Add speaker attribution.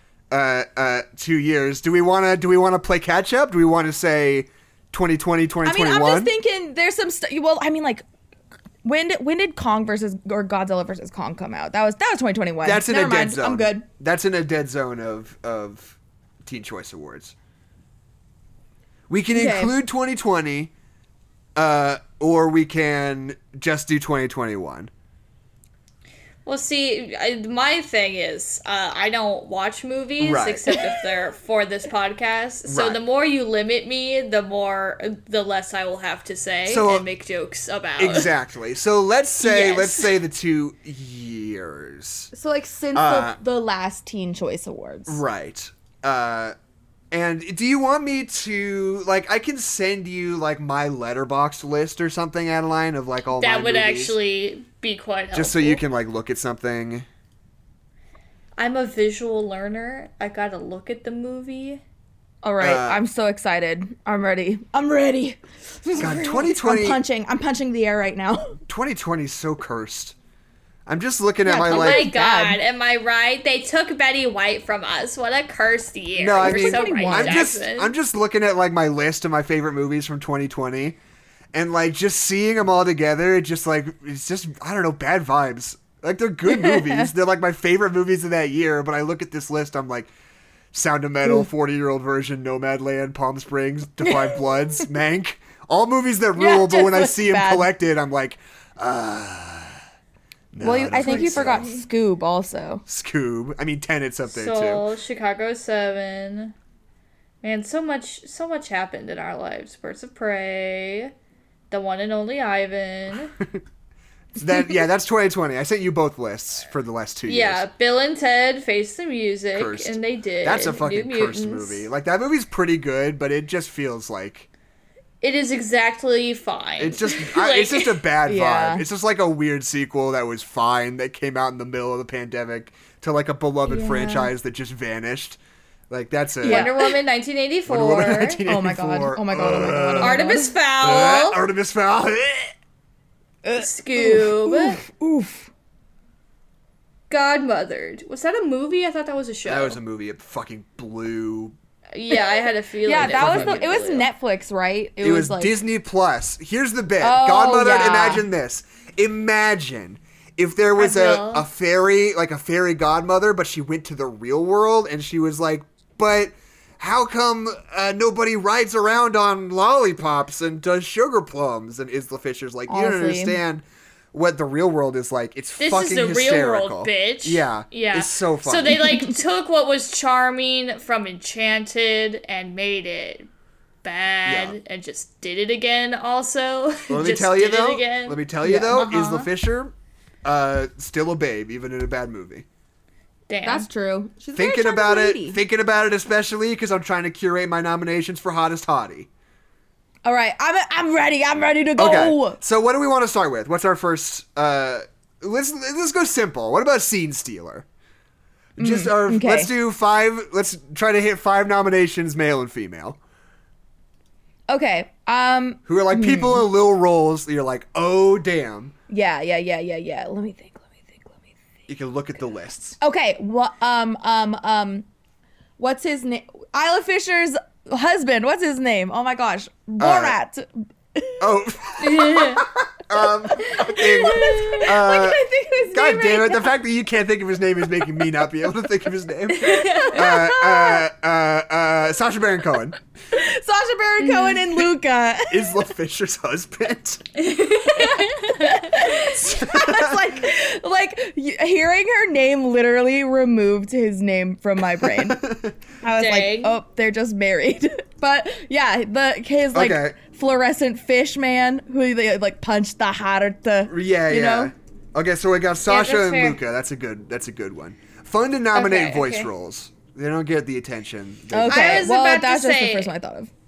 Speaker 1: uh, uh, two years. Do we want to? Do we want to play catch up? Do we want to say 2020,
Speaker 2: I mean,
Speaker 1: 2021?
Speaker 2: I'm just thinking. There's some stuff. Well, I mean, like. When did, when did Kong versus or Godzilla versus Kong come out? That was that was 2021.
Speaker 1: That's in
Speaker 2: Never
Speaker 1: a dead
Speaker 2: mind.
Speaker 1: zone.
Speaker 2: I'm good.
Speaker 1: That's in a dead zone of of Teen Choice Awards. We can
Speaker 2: Okay.
Speaker 1: include 2020, uh, or we can just do 2021.
Speaker 3: well, see, I, my thing is, uh, I don't watch movies
Speaker 1: Right.
Speaker 3: except if they're for this podcast. So
Speaker 1: Right.
Speaker 3: the more you limit me, the more, the less I will have to say
Speaker 1: So,
Speaker 3: and make jokes about.
Speaker 1: Exactly. So let's say
Speaker 3: Yes.
Speaker 1: let's say the two years.
Speaker 2: So like since
Speaker 1: Uh,
Speaker 2: the, the last Teen Choice Awards,
Speaker 1: Right. Uh and do you want me to like I can send you like my letterbox list or something, Adeline, of like all
Speaker 3: That
Speaker 1: my
Speaker 3: would
Speaker 1: movies?
Speaker 3: actually be quite helpful.
Speaker 1: just so you can like look at something.
Speaker 3: I'm a visual learner. I gotta look at the movie.
Speaker 2: All right,
Speaker 1: Uh,
Speaker 2: I'm so excited. I'm ready. I'm ready.
Speaker 1: God, 2020
Speaker 2: I'm punching. I'm punching the air right now.
Speaker 1: 2020 is so cursed. I'm just looking at
Speaker 2: Yeah,
Speaker 1: my
Speaker 2: come
Speaker 3: Oh
Speaker 1: like
Speaker 3: my
Speaker 2: It's bad.
Speaker 3: god, am I right? They took Betty White from us. What a cursed year.
Speaker 1: No, I
Speaker 3: You're
Speaker 1: mean,
Speaker 3: so right,
Speaker 2: I'm
Speaker 1: I'm just
Speaker 3: Jackson.
Speaker 1: I'm just looking at like my list of my favorite movies from 2020. and like just seeing them all together, it just like it's just I don't know, bad vibes. Like they're good movies. they're like my favorite movies of that year. But I look at this list, I'm like, Sound of
Speaker 2: Mm.
Speaker 1: Metal, 40 year old version, Nomadland, Palm Springs, Defy Bloods, Mank, all movies that
Speaker 2: Yeah,
Speaker 1: rule. but
Speaker 2: just
Speaker 1: when I
Speaker 2: looks
Speaker 1: see them
Speaker 2: bad.
Speaker 1: collected, I'm like, ah. no,
Speaker 2: well, you, I
Speaker 1: don't
Speaker 2: think you
Speaker 1: so.
Speaker 2: forgot Scoob also.
Speaker 1: Scoob. I mean, Tenet's up there too.
Speaker 3: Soul, Chicago Seven. Man, so much, so much happened in our lives. Birds of Prey, the one and only Ivan.
Speaker 1: That yeah, that's 2020. I sent you both lists for the last two
Speaker 3: Yeah,
Speaker 1: years.
Speaker 3: Bill and Ted faced the music,
Speaker 1: Cursed.
Speaker 3: and they did.
Speaker 1: That's a
Speaker 3: New
Speaker 1: fucking cursed
Speaker 3: Mutants.
Speaker 1: movie. Like that movie's pretty good, but it just feels like
Speaker 3: It is exactly fine.
Speaker 1: it's just I, it's
Speaker 3: Like-
Speaker 1: just a bad vibe.
Speaker 2: Yeah.
Speaker 1: It's just like a weird sequel that was fine that came out in the middle of the pandemic to like a beloved
Speaker 2: Yeah.
Speaker 1: franchise that just vanished. Like that's a
Speaker 2: Yeah.
Speaker 3: Wonder Woman 1984.
Speaker 1: Wonder Woman
Speaker 2: Oh my god.
Speaker 1: 1984.
Speaker 2: Oh my god. Oh my god. Oh my god.
Speaker 3: Artemis
Speaker 1: Uh,
Speaker 3: Fowl.
Speaker 1: Artemis Fowl.
Speaker 3: Scoob.
Speaker 2: Oof.
Speaker 3: Godmothered. Was that a movie? I thought that was a show.
Speaker 1: that was a movie. It fucking blew
Speaker 3: Yeah, I had a feeling.
Speaker 2: Yeah,
Speaker 3: it
Speaker 2: that was
Speaker 3: fucking
Speaker 2: the. It was
Speaker 3: blew.
Speaker 2: Netflix, right?
Speaker 1: It, was,
Speaker 2: like,
Speaker 1: Disney Plus. Here's the bit.
Speaker 2: Oh,
Speaker 1: Godmother,
Speaker 2: yeah.
Speaker 1: imagine this. Imagine if there was
Speaker 3: I
Speaker 1: a,
Speaker 3: will.
Speaker 1: a fairy, like a fairy godmother, but she went to the real world and she was like, but how come uh, nobody rides around on lollipops and does sugar plums? And Isla Fisher's like, you don't
Speaker 2: Honestly.
Speaker 1: understand what the real world is like. It's
Speaker 3: This
Speaker 1: fucking
Speaker 3: is the
Speaker 1: hysterical.
Speaker 3: real world, bitch.
Speaker 1: Yeah.
Speaker 3: yeah.
Speaker 1: It's so funny.
Speaker 3: So they like took what was charming from Enchanted and made it bad,
Speaker 1: Yeah.
Speaker 3: and just did it again. Also,
Speaker 1: Let me
Speaker 3: Just
Speaker 1: tell you
Speaker 3: did it
Speaker 1: though.
Speaker 3: again.
Speaker 1: Let me tell you
Speaker 2: Yeah.
Speaker 1: though.
Speaker 3: Uh-huh.
Speaker 1: Isla Fisher, uh, still a babe, even in a bad movie.
Speaker 3: Damn.
Speaker 2: That's true. She's a very
Speaker 1: thinking
Speaker 2: charming
Speaker 1: about
Speaker 2: lady.
Speaker 1: it, thinking about it, especially because I'm trying to curate my nominations for hottest hottie. Oh.
Speaker 2: All right, I'm I'm ready. I'm ready to go.
Speaker 1: Okay, so what do we want to start with? What's our first? Uh, let's let's go simple. What about scene stealer? Just our,
Speaker 2: okay.
Speaker 1: let's do five. Let's try to hit five nominations, male and female,
Speaker 2: Okay. Um.
Speaker 1: who are like people in little roles. That you're like, oh damn.
Speaker 2: Yeah. Yeah. Yeah. Yeah. Yeah. Let me think. Let me think. Let me think.
Speaker 1: You can look at the lists.
Speaker 2: Okay. What? um. Um. Um. What's his name? Isla Fisher's husband. What's his name? Oh my gosh. Borat.
Speaker 1: Oh, um, okay.
Speaker 2: Why can't I think of his
Speaker 1: Uh, God
Speaker 2: name
Speaker 1: damn
Speaker 2: right
Speaker 1: it! The fact that you can't think of his name is making me not be able to think of his name. Uh, uh, uh, uh, Sasha Baron Cohen
Speaker 2: now. Sasha Baron
Speaker 1: Mm-hmm.
Speaker 2: Cohen and Luca.
Speaker 1: Isla Fisher's husband.
Speaker 2: That's like, like y- hearing her name literally removed his name from my brain. I was
Speaker 3: Dang.
Speaker 2: like, oh, they're just married. but yeah, the his like
Speaker 1: Okay.
Speaker 2: fluorescent fish man who they like punched the heart. To,
Speaker 1: Yeah,
Speaker 2: you
Speaker 1: yeah.
Speaker 2: know.
Speaker 1: Okay, so we got Sasha
Speaker 3: that's
Speaker 1: and
Speaker 3: fair.
Speaker 1: Luca. That's a good. That's a good one. Fun to nominate
Speaker 3: Okay,
Speaker 1: voice
Speaker 3: okay.
Speaker 1: roles. They don't get the attention. they-
Speaker 2: Okay,
Speaker 3: was
Speaker 2: well
Speaker 3: about to
Speaker 2: that's just
Speaker 3: say-
Speaker 2: the first one I thought of.